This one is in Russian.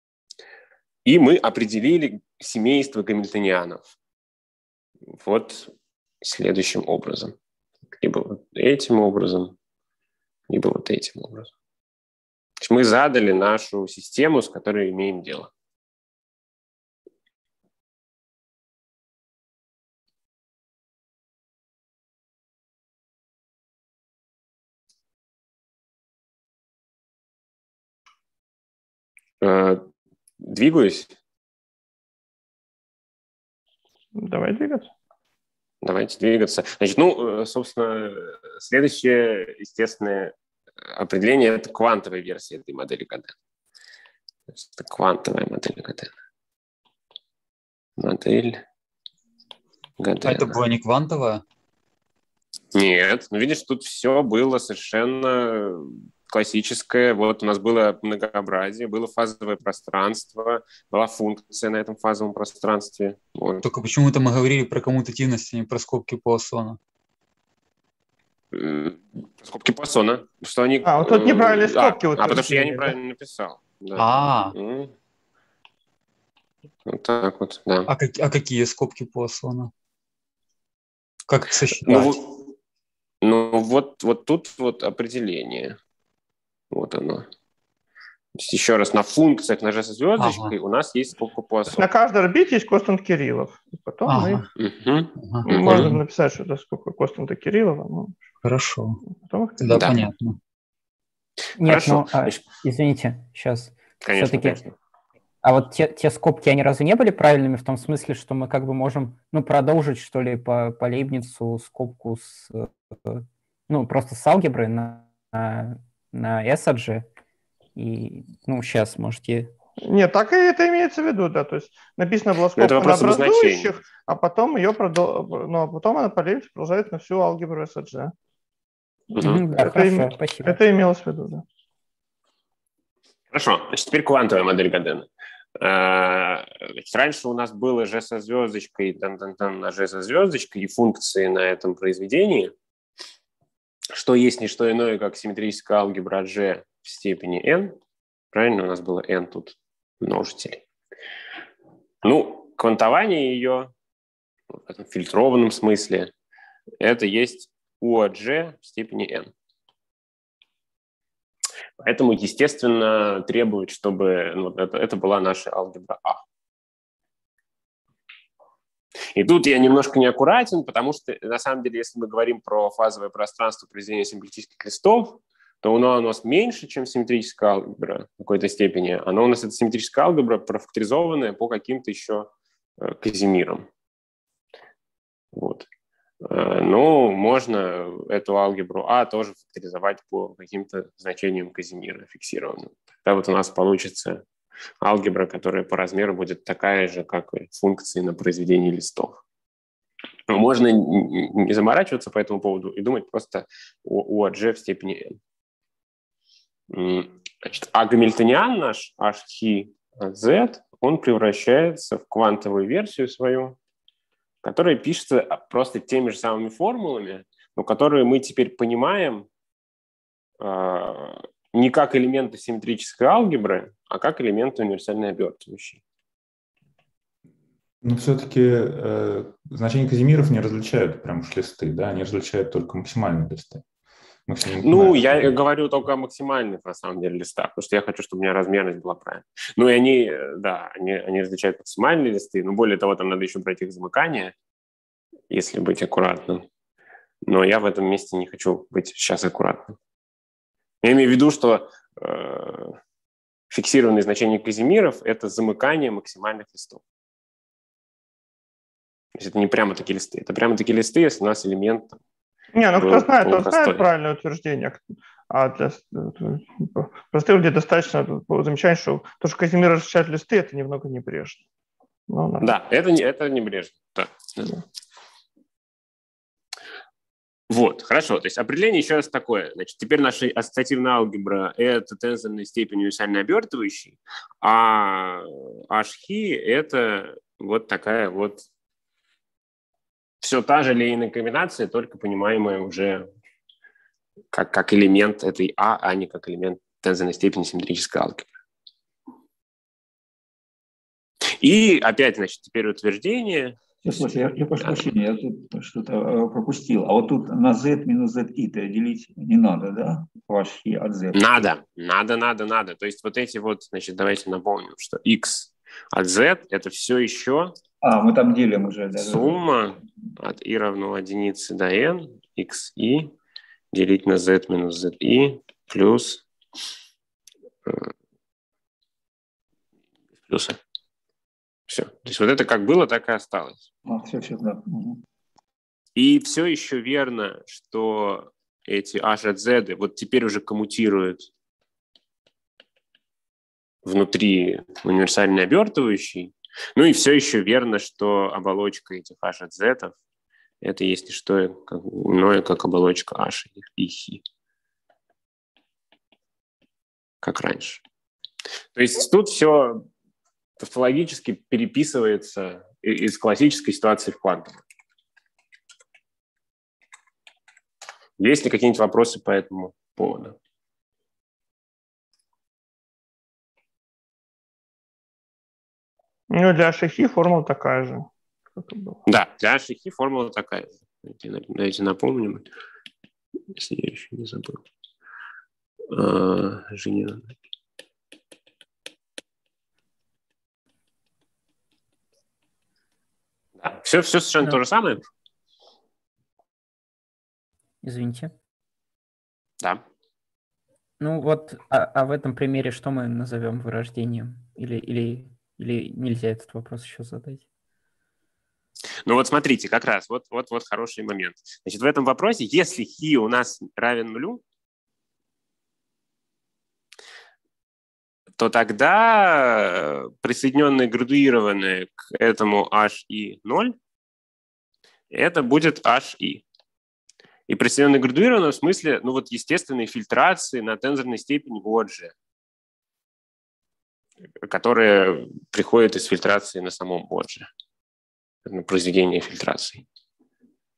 И мы определили семейство гамильтонианов. Вот следующим образом. Либо вот этим образом, либо вот этим образом. То есть мы задали нашу систему, с которой имеем дело. Э, Двигаюсь. Давай двигаться. Давайте двигаться. Значит, ну, э, собственно, следующее естественное определение – это квантовая версия этой модели Гадена. Это квантовая модель Гадена. Модель А Гадена. это была не квантовая? Нет, ну видишь, тут все было совершенно классическое. Вот у нас было многообразие, было фазовое пространство, была функция на этом фазовом пространстве. Вот. Только почему-то мы говорили про коммутативность, а не про скобки Пуассона. М, Скобки Пуассона. Что они... А, вот тут э, неправильные а, скобки А, потому что я неправильно написал. Да. А, М. Вот так вот, да. а, как- а какие скобки Пуассона? Как их Ну, сосчитать? вот- ну вот, вот тут вот определение. Вот оно. есть еще раз, на функциях на G со звездочкой Ага. у нас есть есть Пуассон. на каждой орбите есть констант Кириллов. И потом мы Ага, Мгм. ага. Мгм. можем написать, что это сколько константа Кириллова. Ну, Хорошо. потом их Тогда Да. понятно. Нет, Хорошо. ну, а, извините, сейчас. конечно, всё-таки- конечно. А вот те, те скобки, они разве не были правильными в том смысле, что мы как бы можем, ну, продолжить, что ли, по, по Лейбницу скобку с, э, ну, просто с алгебры на, на, на SAG, и, ну, сейчас можете... Нет, так и это имеется в виду, да. То есть написано Ну, скобка на образующих, а потом ее продол... ну, а потом она Лейбницу продолжает на всю алгебру SAG. Мгм. Мгм, да, Это хорошо, име- спасибо. Это имелось в виду, да. Хорошо, значит, теперь квантовая модель Гадена. Э, значит, Раньше у нас было G со звездочкой, тан -тан -тан, на G со звездочкой и функции на этом произведении, что есть не что иное, как симметрическая алгебра G в степени n. Правильно, у нас было n тут множителей. Ну, квантование ее в этом фильтрованном смысле это есть U от G в степени n. Поэтому, естественно, требовать, чтобы ну, это, это была наша алгебра А. И тут я немножко неаккуратен, потому что, на самом деле, если мы говорим про фазовое пространство произведения симметрических листов, то оно у нас меньше, чем симметрическая алгебра в какой-то степени. Оно у нас, это симметрическая алгебра, профакторизованная по каким-то еще э, казимирам. Вот. Э, Ну, можно эту алгебру А тоже факторизовать по каким-то значениям Казимира фиксированным. Тогда вот у нас получится алгебра, которая по размеру будет такая же, как и функции на произведении листов. Но Можно не заморачиваться по этому поводу и думать просто о, о G в степени n. Значит, а гамильтониан наш HT от Z, он превращается в квантовую версию свою, которая пишется просто теми же самыми формулами, но которые мы теперь понимаем э, не как элементы симметрической алгебры, а как элементы универсальной обертывающей. Но все-таки э, значения Казимиров не различают прям уж листы, да, они различают только максимальные листы. Максимум- Ну, да. я говорю только о максимальных, на самом деле, листах, потому что я хочу, чтобы у меня размерность была правильная. Ну, и они, э, да, они, они различают максимальные листы, но более того, там надо еще брать их замыкание, если быть аккуратным. Но я в этом месте не хочу быть сейчас аккуратным. Я имею в виду, что э, фиксированные значения Казимиров – это замыкание максимальных листов. То есть это не прямо такие листы. Это прямо такие листы, если у нас элемент там, Не, ну кто был знает, тот знает правильное утверждение. А для с- простых людей достаточно замечать, что то, что Казимир различает листы, это немного небрежно. Ну. Да, это, не, это небрежно. Да. да. Вот, хорошо. То есть определение еще раз такое. Значит, теперь наша ассоциативная алгебра – это тензорная степень универсально обертывающей, а HI – это вот такая вот все та же линейная комбинация, только понимаемая уже как, как элемент этой А, а не как элемент тензорной степени симметрической алгебры. И опять, значит, теперь утверждение. Сейчас, слушай, я, я прошу прощения, я тут что-то э, пропустил. А вот тут на z минус z и делить не надо, да? Ваш и от z. Надо, надо, надо, надо. То есть вот эти вот, значит, давайте напомним, что x от z – это все еще А, мы там делим уже. Да, да. сумма от i равно единице до n, x и делить на z минус z и плюс э, плюс Все. То есть вот это как было, так и осталось. А, все, все, да. И все еще верно, что эти h от z вот теперь уже коммутируют внутри универсальной обертывающей. Ну и все еще верно, что оболочка этих h от z это не что как- иное, как оболочка h и хи. Как раньше. То есть тут все тавтологически переписывается из классической ситуации в квантовую. Есть ли какие-нибудь вопросы по этому поводу? Ну, для шахи формула такая же. Да, для шихи формула такая. же. Давайте напомним, если я еще не забыл. А, Женя. Все, все совершенно Да. то же самое? Извините. Да. Ну вот, а, а в этом примере что мы назовем вырождением? Или, или, или нельзя этот вопрос еще задать? Ну вот смотрите, как раз, вот, вот, вот хороший момент. Значит, в этом вопросе, если хи у нас равен нулю, то тогда э, присоединенные градуированные к этому h и 0, это будет h и. И присоединенные градуированные в смысле, ну вот естественной фильтрации на тензорной степени же, которая приходит из фильтрации на самом Бодже, на произведение фильтрации.